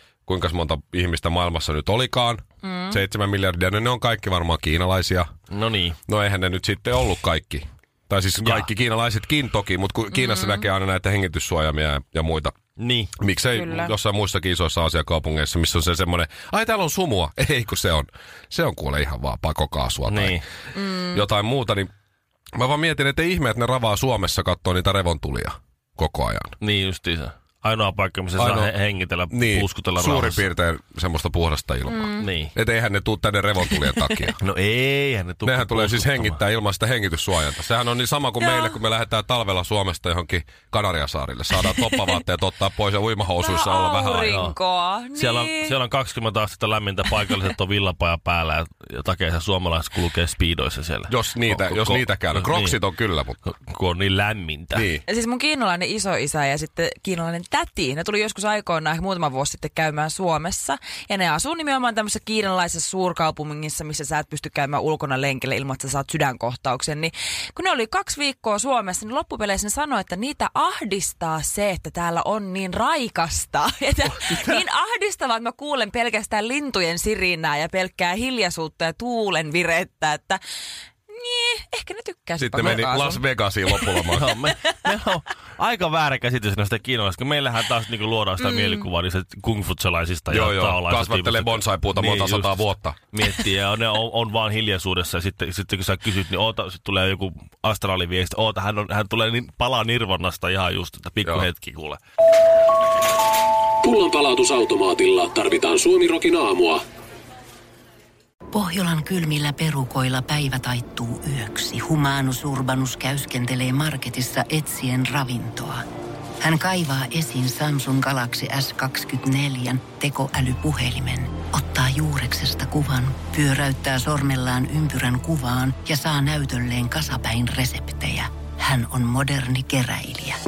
kuinka monta ihmistä maailmassa nyt olikaan, mm. 7 miljardia, no ne on kaikki varmaan kiinalaisia. No niin. No eihän ne nyt sitten ollut kaikki. Tai siis kaikki kiinalaisetkin toki, mutta kun Kiinassa mm. näkee aina näitä hengityssuojaimia ja, ja muita. Niin. Miksei Kyllä. Kyllä. jossain muissakin isoissa asiakaupungeissa, missä on se semmoinen, ai täällä on sumua. Ei kun se on, se on kuule ihan vaan pakokaasua tai Niin. mm. jotain muuta. Niin mä vaan mietin, että ihme, että ne ravaa Suomessa kattoo niitä revontulia koko ajan. Niin justiinsa. Ainoa paikka, missä Ainoa. saa Ainoa- he- hengitellä, Niin, niin. puuskutella suurin rauhassa. piirtein semmoista puhdasta ilmaa. Mm. Niin. Että eihän ne tuu tänne revontulien takia. No eihän ne tule Nehän tulee siis hengittää ilman sitä hengityssuojanta. Sehän on niin sama kuin meillä, kun me lähdetään talvella Suomesta johonkin Kanariasaarille. Saadaan toppavaatteet ottaa pois ja uimahousuissa olla vähän aikaa. aurinkoa. Niin. Siellä on, siellä on 20 astetta lämmintä, paikalliset on villapaja päällä ja, ja takeessa suomalaiset kulkee speedoissa siellä. Jos niitä, Ko- jos ko- niitä käy. No, niin. Kroksit on kyllä, mutta... Ko- Kun on niin lämmintä. Niin. Siis mun kiinalainen isoisä ja sitten kiinalainen täti, ne tuli joskus aikoinaan ehkä muutama vuosi sitten käymään Suomessa. Ja ne asuu nimenomaan tämmöisessä kiinalaisessa suurkaupungissa, missä sä et pysty käymään ulkona lenkillä ilman, että sä saat sydänkohtauksen. Niin kun ne oli kaksi viikkoa Suomessa, niin loppupeleissä ne sanoi, että niitä ahdistaa se, että täällä on niin raikasta. Että Oh, niin ahdistavaa, että mä kuulen pelkästään lintujen sirinää ja pelkkää hiljaisuutta ja tuulen virettä, että... Niin, ehkä ne tykkää Sitten meni Las Vegasiin loppulomaan. No, me, meillä on aika väärä käsitys näistä kiinalaisista, kun meillähän taas niinku luodaan sitä mm. mielikuvaa niistä kungfutsalaisista Joo, ja joo. taolaisista Kasvattelee ihmisistä. bonsai-puuta monta just. sataa vuotta. Miettii, ja ne on, on vaan hiljaisuudessa, ja sitten, sitten kun sä kysyt, niin oota, sit tulee joku astraaliviesti, oota, hän, on, hän tulee niin, palaa nirvannasta ihan just, että pikku Joo. hetki kuule. Pullon palautusautomaatilla tarvitaan Suomirokin aamua. Pohjolan kylmillä perukoilla päivä taittuu yöksi. Humanus Urbanus käyskentelee marketissa etsien ravintoa. Hän kaivaa esiin Samsung Galaxy S24 tekoälypuhelimen, ottaa juureksesta kuvan, pyöräyttää sormellaan ympyrän kuvaan ja saa näytölleen kasapäin reseptejä. Hän on moderni keräilijä.